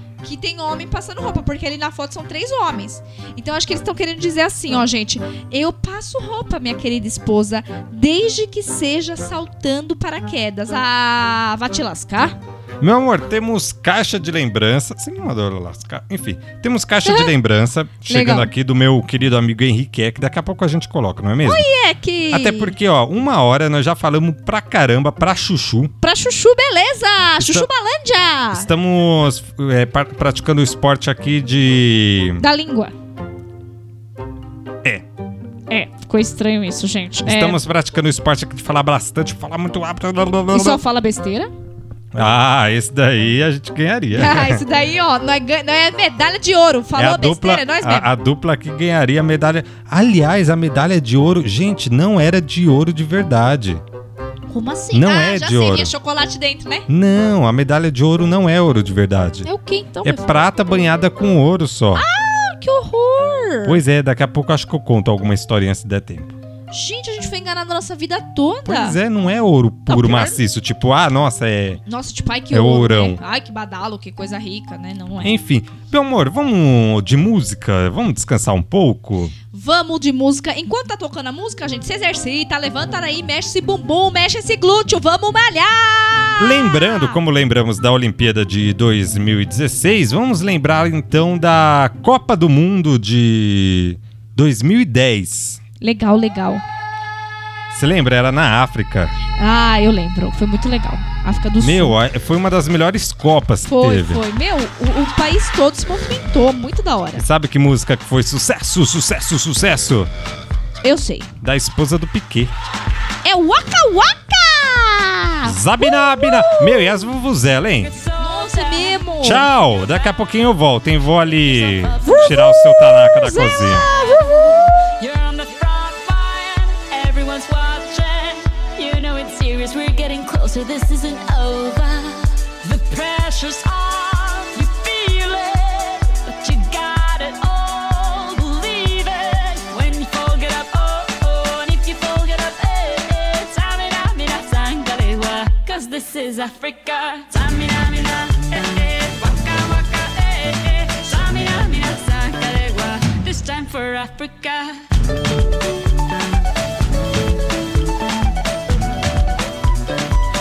que tem homem passando roupa, porque ali na foto são três homens. Então acho que eles estão querendo dizer assim, ó, gente, eu passo roupa, minha querida esposa, desde que seja saltando paraquedas. Ah, vá te lascar. Meu amor, temos caixa de lembrança. Você não adora lascar. Enfim, temos caixa de lembrança chegando Legal. aqui do meu querido amigo Henrique, que daqui a pouco a gente coloca, não é mesmo? E é que Até porque, ó, uma hora nós já falamos pra caramba, pra chuchu. pra chuchu, beleza? Chuchu Balândia. Estamos é, par- praticando o esporte aqui de. Da língua. É. É, ficou estranho isso, gente. É, Estamos praticando o esporte aqui de falar bastante, falar muito rápido. blá, blá, blá, E só blá. fala besteira? Ah, esse daí a gente ganharia. Ah, isso daí, ó, não é, gan- não é medalha de ouro. Falou besteira, é nós É. a- mesmo. a, dupla que ganharia a medalha. Aliás, a medalha de ouro, gente, não era de ouro de verdade. Como assim? não ah, é já de sei, ouro. é chocolate dentro, né? Não, a medalha de ouro não é ouro de verdade. É o que então? É meu filho? prata banhada com ouro só. Ah! Que horror! Pois é, daqui a pouco acho que eu conto alguma historinha se der tempo. Gente, a gente foi enganado a nossa vida toda. Pois é, não é ouro puro pior- maciço, tipo, ah, nossa, é. Nossa, tipo, ai que É ouro, ourão. né? Ai que badalo, que coisa rica, né? Não é. Enfim, meu amor, vamos de música, vamos descansar um pouco. Vamos de música. Enquanto tá tocando a música, a gente se exercita, levanta aí, mexe esse bumbum, mexe esse glúteo, vamos malhar! Lembrando, como lembramos da Olimpíada de 2016, vamos lembrar então da Copa do Mundo de 2010. Legal, legal. Você lembra? Era na África. Ah, eu lembro. Foi muito legal. África do Sul. Meu, a- foi uma das melhores Copas que Foi, teve. foi. Meu, o, o país todo se movimentou. Muito da hora. Sabe que música que foi sucesso, sucesso, sucesso? Eu sei. Da esposa do Piquet. É Waka Waka! Zabinabina! Meu, e as vuvuzela, hein? Nossa, é mesmo! Tchau! Daqui a pouquinho eu volto, hein? Vou ali tirar o seu tanaca da cozinha. You're on the front line, everyone's watching. You know it's serious, we're getting closer, this isn't over. The pressure's on, you feel it, but you got it all, believe it. When you fold it up, oh, oh, and if you fold it up, eh, eh, tamina, mina, sangalewa, cause this is Africa. Tamina, mina, eh, eh, waka, waka, eh, eh, tamina, mina, sangalewa, this time for Africa.